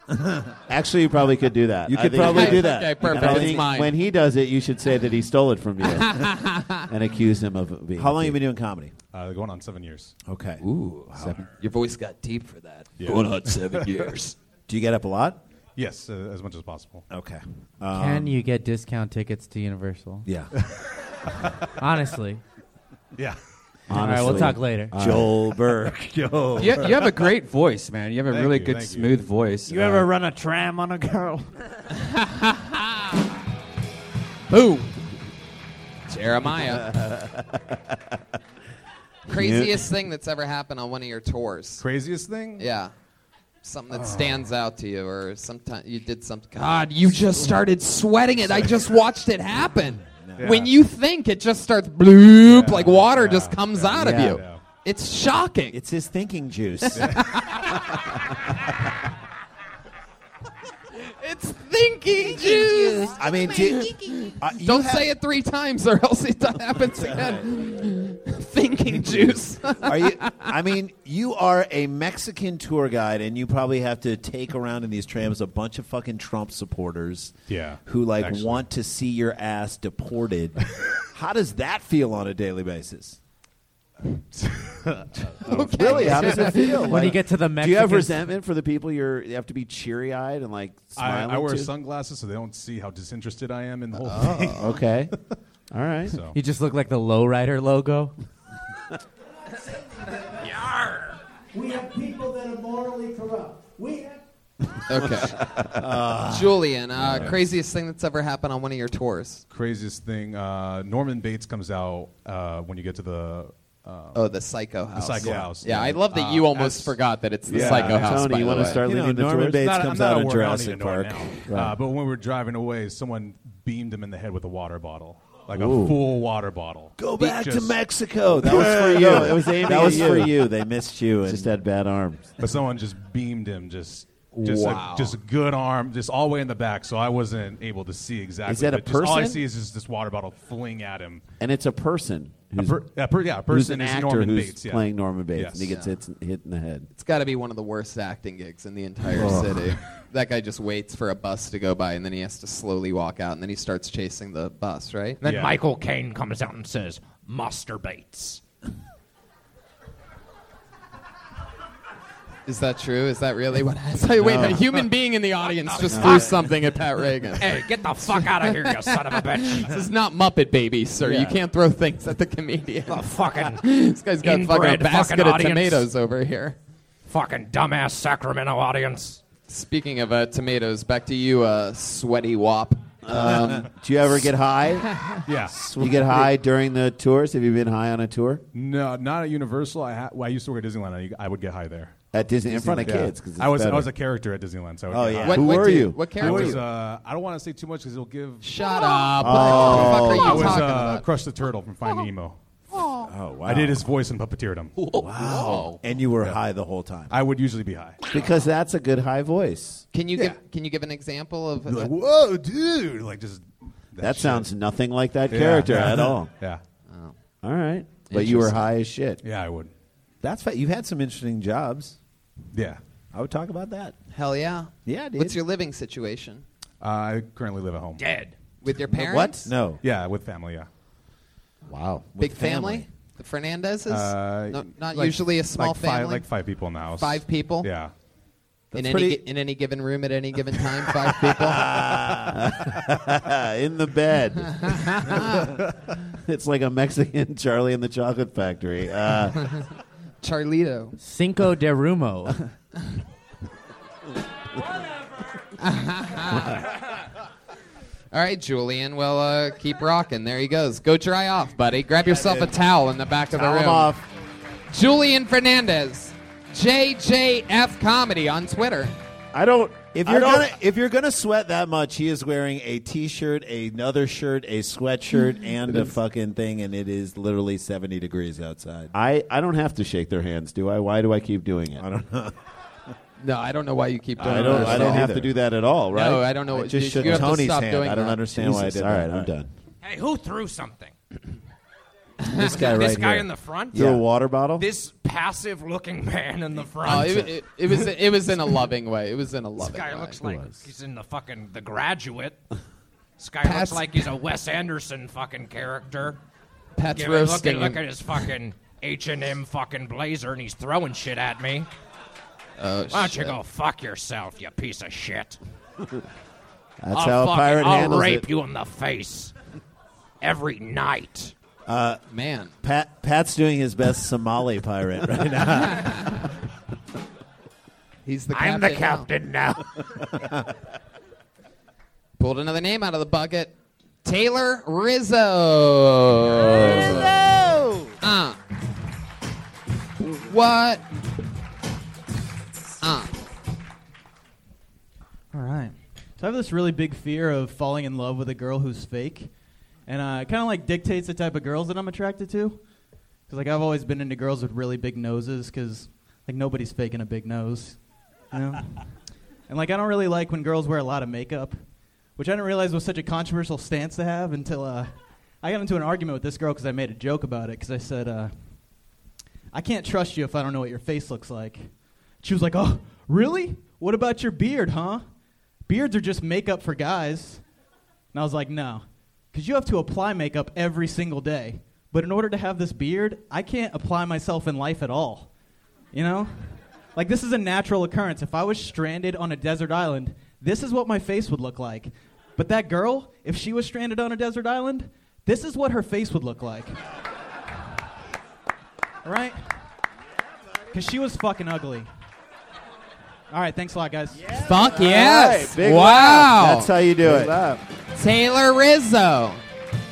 Actually, you probably could do that. You I could think- probably do that. Okay, perfect. I It's think mine. When he does it, you should say that he stole it from you and accuse him of being. How long have you been doing comedy? Uh, going on seven years. Okay. Ooh, Your voice got deep for that. Yeah. Going on seven years. Do you get up a lot? Yes, uh, as much as possible. Okay. Um, Um, Can you get discount tickets to Universal? Yeah. Honestly. Yeah. All right, we'll Honestly. talk later. All right. Joel Berg. Joel You- you have a great voice, man. You have a Thank really you, good, thank you. smooth voice. You Uh, ever run a tram on a girl? Who? Jeremiah. Craziest thing that's ever happened on one of your tours. Craziest thing? Yeah. Something that Oh. stands out to you, or sometimes you did something. God, you just started sweating it. I just watched it happen. Yeah. When you think it just starts bloop, like water just comes out of you. It's shocking. It's his thinking juice. It's thinking juice. I mean, do- uh, you don't have- say it three times, or else it happens again. thinking juice. are you? I mean, you are a Mexican tour guide, and you probably have to take around in these trams a bunch of fucking Trump supporters. Yeah, who like actually. want to see your ass deported. How does that feel on a daily basis? Really? How does it feel? When Like, you get to the do you have Mexicans- resentment for the people you're? You have to be cheery eyed and like I, smiling. I wear to? sunglasses so they don't see how disinterested I am in the whole thing. Um, Oh, okay. All right. So. You just look like the lowrider logo. We have people that are morally corrupt. We have. Okay. Ah. Julian, uh, Yes. craziest thing that's ever happened on one of your tours. Craziest thing. Uh, Norman Bates comes out uh, when you get to the. Uh, oh, the Psycho House. The Psycho Yeah. House. Uh, Yeah, I love that you almost forgot that it's the Psycho House, Tony, by you the wanna way. start leading the tours? Not- I'm not aware- I don't need to know it now. Uh, but when we were driving away, someone beamed him in the head with a water bottle, like Ooh. a full water bottle. Go It back to just- Mexico. That was for you. It was aimed That at was you. for you. They missed you and- Just had bad arms. But someone just beamed him. Just. Just, Wow. a, just a good arm, just all the way in the back, so I wasn't able to see exactly. that a but just All I person? see is just this water bottle fling at him. And it's a person. A who's- per- a per- yeah, a who's person an is actor Norman who's Bates, yeah. playing Norman Bates, Yes. and he gets Yeah. hits, hit in the head. It's got to be one of the worst acting gigs in the entire Oh. city. That guy just waits for a bus to go by, and then he has to slowly walk out, and then he starts chasing the bus, right? Then Michael Caine comes out and says, masturbates. Is that true? Is that really what happened? Wait, wait, No. a human being in the audience just No. threw something at Pat Reagan. Hey, get the fuck out of here, you son of a bitch. This is not Muppet Baby, sir. You Yeah. can't throw things at the comedian. The fucking this guy's got fucking a inbred basket fucking of audience. tomatoes over here. Fucking dumbass Sacramento audience. Speaking of uh, tomatoes, back to you, uh, sweaty wop. Um, do you ever get high? Yeah. You get high during the tours? Have you been high on a tour? No, not at Universal. I, ha- well, I used to work at Disneyland. I, I would get high there. At Disney- in front of Yeah. kids, 'cause it's I was better. I was a character at Disneyland. So I would Oh, get yeah. high. What- Who what were did- you? what I character? was, uh, I don't want to say too much because it'll give. Shut Oh. Uh, up! What the fuck are you I was talking uh, about? Crush the Turtle from Finding Nemo. Oh. Oh, wow. I did his voice and puppeteered him. Wow. And you were high the whole time. I would usually be high. Because that's a good high voice. Can you give Can you give an example of? Like, Whoa, dude! Like just That, sounds nothing like that Yeah. character Yeah. at all. Oh. Yeah. All right. But you were Interesting. high as shit. Yeah, I would. That's fine. You've had some interesting jobs. Yeah. I would talk about that. Hell yeah! Yeah, dude. What's your living situation? Uh, I currently live at home. Dead. With your parents? No. Yeah, with family. Yeah. Wow. Big family? The Fernandezes? Uh, no, not like- usually a small like family. Five, like five people in the house. Five people? Yeah. in That's any pretty- gi- in any given room at any given time, five people. Uh, in the bed. it's like a Mexican Charlie in the Chocolate Factory. Uh, Charlito. Cinco de Rumo. All right, Julian. Well, uh, keep rocking. There he goes. Go dry off, buddy. Grab yourself a dude. towel in the back of the Towel room. him off. Julian Fernandez, JJF Comedy on Twitter. I don't. If I you're don't- gonna if you're gonna sweat that much, he is wearing a t-shirt, another shirt, a sweatshirt, and a fucking thing, and it is literally seventy degrees outside. I, I don't have to shake their hands, do I? Why do I keep doing it? I don't know. No, I don't know why you keep doing I don't. that. I don't have to do that at all, right? No, Oh, I don't know. I what- just you- shook you have to Tony's stop hand. doing I don't that. understand why I did All right, that. I'm done. Hey, who threw something? This guy this right guy here. in the front. Threw a water bottle? This passive-looking man in the Oh, front. it, it, it was it was in a loving way. It was in a This loving. guy way. looks like he's in the fucking The Graduate. This guy Pat's- looks like he's a Wes Anderson fucking character. Pat's Give it- look roasting at- Look him. at his fucking H and M fucking blazer, and he's throwing shit at me. Oh, Why don't shit. you go fuck yourself, you piece of shit? That's I'll how a fucking- pirate I'll handles rape it. you in the face every night. Uh, Man, Pat Pat's doing his best Somali pirate right now. He's the I'm captain. the captain now. Pulled another name out of the bucket. Taylor Rizzo. Rizzo. Uh. What? Uh. Ah. All right. So I have this really big fear of falling in love with a girl who's fake, and uh, it kind of like dictates the type of girls that I'm attracted to. Because like I've always been into girls with really big noses, because like nobody's faking a big nose, you know. and like I don't really like when girls wear a lot of makeup, which I didn't realize was such a controversial stance to have until uh, I got into an argument with this girl because I made a joke about it because I said. Uh, I can't trust you if I don't know what your face looks like. She was like, Oh, really? What about your beard, huh? Beards are just makeup for guys. And I was like, No, because you have to apply makeup every single day. But in order to have this beard, I can't apply myself in life at all. You know? Like, this is a natural occurrence. If I was stranded on a desert island, this is what my face would look like. But that girl, if she was stranded on a desert island, this is what her face would look like. Right? Because she was fucking ugly. All right, thanks a lot, guys. Fuck All yes. right, big wow. laugh. That's how you do Big it. Taylor Rizzo.